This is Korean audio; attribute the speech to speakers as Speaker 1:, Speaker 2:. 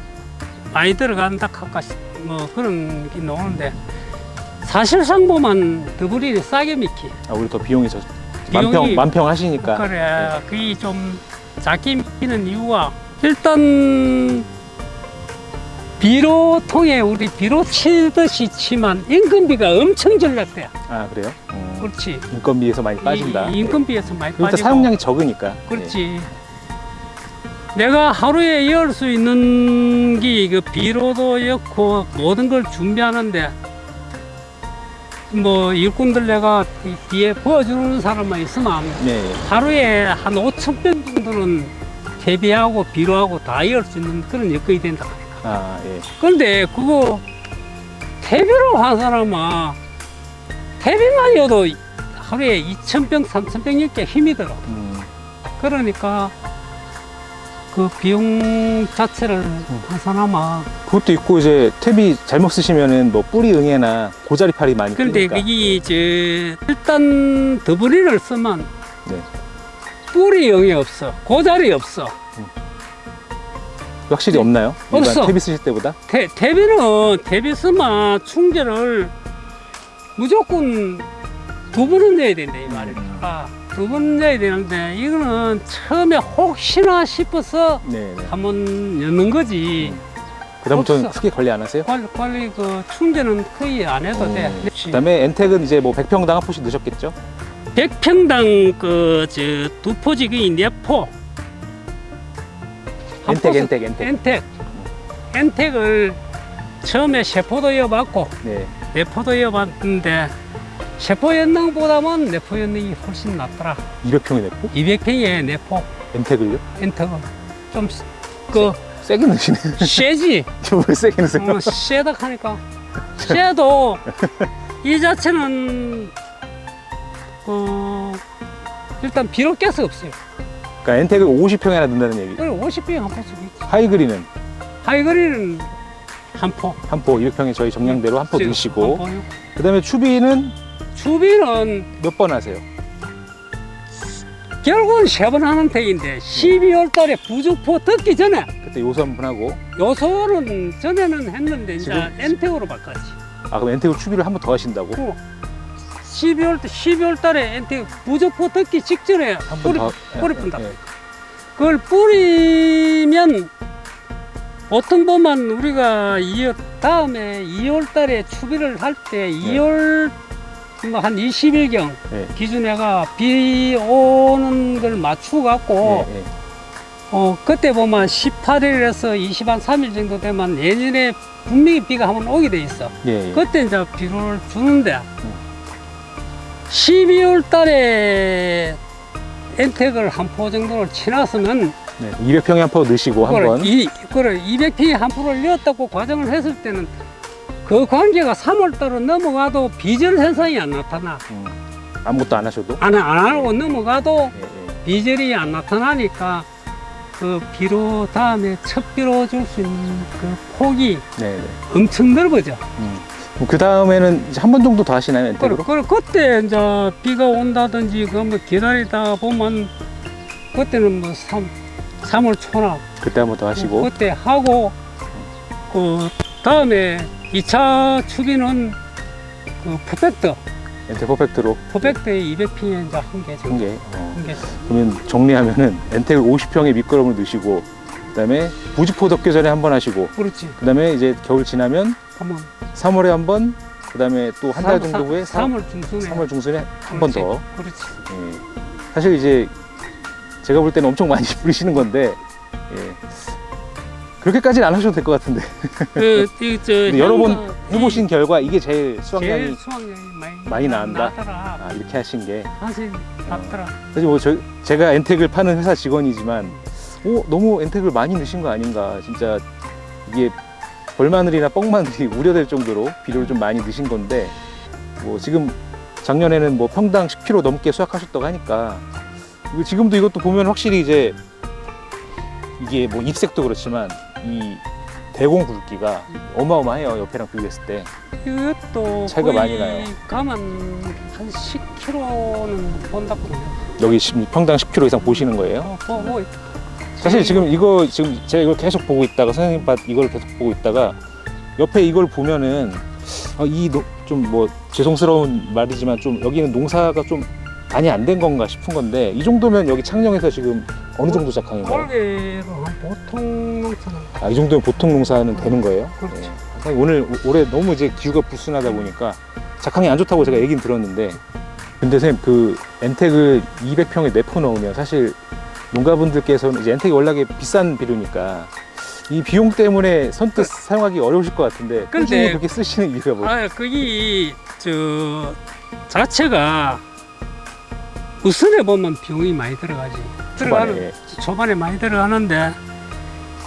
Speaker 1: 많이 들어간다 할까 싶- 뭐 그런 게 나오는데 사실상 보면 더블이 싸게 미키
Speaker 2: 아, 우리 더 비용이 저
Speaker 1: 비용이-
Speaker 2: 만평 만평 하시니까.
Speaker 1: 그래 그게 좀 미키는 이유가 일단 비로 통해 우리 비로 치듯이 치면 인건비가 엄청 절약돼
Speaker 2: 아 그래요? 음,
Speaker 1: 그렇지
Speaker 2: 인건비에서 많이 빠진다.
Speaker 1: 이, 인건비에서 많이
Speaker 2: 일단
Speaker 1: 빠지고
Speaker 2: 사용량이 적으니까.
Speaker 1: 그렇지. 내가 하루에 열수 있는 게그 비로도 였고 모든 걸 준비하는데 뭐 일꾼들 내가 이 뒤에 보여주는 사람만 있으면
Speaker 2: 네. 네.
Speaker 1: 하루에 한 5천 병 정도는 퇴비하고 비료하고 다열수 있는 그런 여건이 된다.
Speaker 2: 아 예.
Speaker 1: 그런데 그거 퇴비로 한 사람은 퇴비만이어도 하루에 2천 병, 3천 병 이렇게 힘이 들어.
Speaker 2: 음,
Speaker 1: 그러니까 그 비용 자체를 환산하면
Speaker 2: 그것도 있고 이제 탭이 잘못 쓰시면은 뭐 뿌리 응애나 고자리팔이 많이
Speaker 1: 근데
Speaker 2: 뜨니까.
Speaker 1: 그게 이제 일단 더블이를 쓰면
Speaker 2: 네.
Speaker 1: 뿌리 영이 없어 고자리 없어
Speaker 2: 확실히 없나요? 일반
Speaker 1: 없어.
Speaker 2: 탭이 쓰실 때보다?
Speaker 1: 대, 대비는 대비 쓰면 충전을 무조건 두 번은 내야 된다 이 말이 야두번 내야 되는데 이거는 처음에 혹시나 싶어서
Speaker 2: 네. 네.
Speaker 1: 한번 넣는 거지
Speaker 2: 그다음부터는
Speaker 1: 없어.
Speaker 2: 크게 관리 안 하세요?
Speaker 1: 관리, 관리 그 충전은 거의 안 해도 돼
Speaker 2: 음, 그다음에 엔텍은 이제 뭐 100평당 한 포씩 넣으셨겠죠?
Speaker 1: 100평당 그 저 두 포지기 네포 한
Speaker 2: 엔텍 엔텍 엔텍.
Speaker 1: 엔텍 엔텍을 처음에 세 포도 이어봤고
Speaker 2: 네.
Speaker 1: 네 포도 이어봤는데 세포 연능보다는 네포 연능이 훨씬 낫더라
Speaker 2: 200평이 냈고
Speaker 1: 200평에 네포
Speaker 2: 엔텍을요?
Speaker 1: 엔텍은 좀그
Speaker 2: 세게 넣으시네.
Speaker 1: 세지
Speaker 2: 왜 세게 넣으세요?
Speaker 1: 어, 세다 하니까 세도 이 자체는 어 일단 비료 가스 없어요
Speaker 2: 그러니까 엔텍을 50평이나 넣는다는 얘기.
Speaker 1: 그리고 50평 한 포씩 있지
Speaker 2: 하이그린은
Speaker 1: 하이그리는 한 포.
Speaker 2: 한 포 200평에 저희 정량대로
Speaker 1: 한포한
Speaker 2: 넣으시고
Speaker 1: 포요.
Speaker 2: 그다음에 추비는
Speaker 1: 추비는
Speaker 2: 몇 번 하세요?
Speaker 1: 결국은 세 번 하는 택인데 12월 달에 부족포 듣기 전에
Speaker 2: 그때 요소 한번 하고
Speaker 1: 요소는 전에는 했는데 이제
Speaker 2: 지금-
Speaker 1: 엔텍으로 바꿨지.
Speaker 2: 아 그럼 엔텍으로 추비를 한 번 더 하신다고?
Speaker 1: 어. 12월 12월 달에 엔텍 부족포 듣기 직전에
Speaker 2: 한
Speaker 1: 뿌리,
Speaker 2: 번 더.
Speaker 1: 뿌리 뿐다.
Speaker 2: 예, 예.
Speaker 1: 그걸 뿌리면 보통 보면 우리가 2월 다음에 2월 달에 추비를 할 때 2월 뭐 한 20일경
Speaker 2: 네.
Speaker 1: 기준에가 비 오는 걸 맞추고 갖고
Speaker 2: 예, 예.
Speaker 1: 어 그때 보면 18일에서 20한 3일 정도 되면 내년에 분명히 비가 한번 오게 돼 있어.
Speaker 2: 예, 예.
Speaker 1: 그때 이제 비료를 주는데 12월 달에 엔텍을 한 포 정도를 치놨으면
Speaker 2: 네. 200평에 한 포 넣으시고 한 번.
Speaker 1: 이, 그래 200평에 한 포를 넣었다고 과정을 했을 때는 그 관계가 3월 달로 넘어가도 비절 현상이 안 나타나.
Speaker 2: 음, 아무것도 안 하셔도.
Speaker 1: 안, 안 하고 넘어가도
Speaker 2: 예, 예.
Speaker 1: 비절이 안 나타나니까 그 비료 다음에 첫 비료 줄 수 있는 그 폭이
Speaker 2: 네, 네.
Speaker 1: 엄청 넓어져.
Speaker 2: 음. 그 다음에는 한 번 정도 더 하시나요 엔텍으로?
Speaker 1: 그래, 그때 이제 비가 온다든지 그뭐 기다리다 보면 그때는 뭐 3, 3월 초나
Speaker 2: 그때 한 번 더 하시고.
Speaker 1: 그때 하고 그 다음에 2차 추비는 그 퍼펙트
Speaker 2: 엔텍 퍼펙트로
Speaker 1: 퍼펙트에 200평에 이제
Speaker 2: 한개한
Speaker 1: 정도
Speaker 2: 개. 어.
Speaker 1: 한 개.
Speaker 2: 그러면 정리하면은 엔텍을 50평에 미끄럼을 넣으시고 그다음에 부지포 덮기 전에 한 번 하시고
Speaker 1: 그렇지.
Speaker 2: 그다음에 이제 겨울 지나면
Speaker 1: 한번
Speaker 2: 3월에 한 번, 그다음에 또 한달 정도 후에 3,
Speaker 1: 3월 중순에
Speaker 2: 3월 중순에 한 번 더.
Speaker 1: 그렇지.
Speaker 2: 예. 사실 이제 제가 볼 때는 엄청 많이 부리시는 건데 예. 그렇게까지는 안 하셔도 될 것 같은데
Speaker 1: 그, 이, 저,
Speaker 2: 근데 여러 번
Speaker 1: 향가-
Speaker 2: 해보신 결과 이게 제일
Speaker 1: 이-
Speaker 2: 수확량이
Speaker 1: 제일 수확량이 많이,
Speaker 2: 많이 나온다?
Speaker 1: 나더라.
Speaker 2: 아, 이렇게 하신 게
Speaker 1: 사실 낫더라.
Speaker 2: 사실 뭐 저, 제가 엔텍을 파는 회사 직원이지만 오, 너무 엔텍을 많이 넣으신 거 아닌가 진짜 이게 벌마늘이나 뻥마늘이 우려될 정도로 비료를 좀 많이 넣으신 건데 뭐 지금 작년에는 뭐 평당 10kg 넘게 수확하셨다고 하니까 지금도 이것도 보면 확실히 이제 이게 뭐 잎색도 그렇지만 이 대공 굵기가 어마어마해요 옆에랑 비교했을 때
Speaker 1: 이것도
Speaker 2: 차이가 많이 나요.
Speaker 1: 가면 한 10kg는 본다고 그래요.
Speaker 2: 여기 10 평당 10kg 이상 보시는 거예요
Speaker 1: 어, 뭐, 뭐,
Speaker 2: 사실 지금 이거 지금 제가 이걸 계속 보고 있다가 선생님 밭 이걸 계속 보고 있다가 옆에 이걸 보면은 어, 이좀 뭐 죄송스러운 말이지만 좀 여기는 농사가 좀 많이 안 된 건가 싶은 건데 이 정도면 여기 창녕에서 지금 어느 정도 작황인가요?
Speaker 1: 한 보통
Speaker 2: 아, 이 정도면 보통 농사는 되는 거예요?
Speaker 1: 그렇죠.
Speaker 2: 네. 오늘 오- 올해 너무 이제 기후가 불순하다 보니까 작황이 안 좋다고 제가 얘기는 들었는데 근데 선생님 그 엔텍을 200평에 내포 넣으면 사실 농가분들께서는 이제 엔텍이 워낙에 비싼 비료니까 이 비용 때문에 선뜻 사용하기 어려우실 것 같은데
Speaker 1: 근데-
Speaker 2: 꾸준히 그렇게 쓰시는 이유가 뭐예요?
Speaker 1: 아, 그게 저 자체가 우선에 보면 비용이 많이 들어가지. 들어가는
Speaker 2: 초반에
Speaker 1: 많이 들어가는데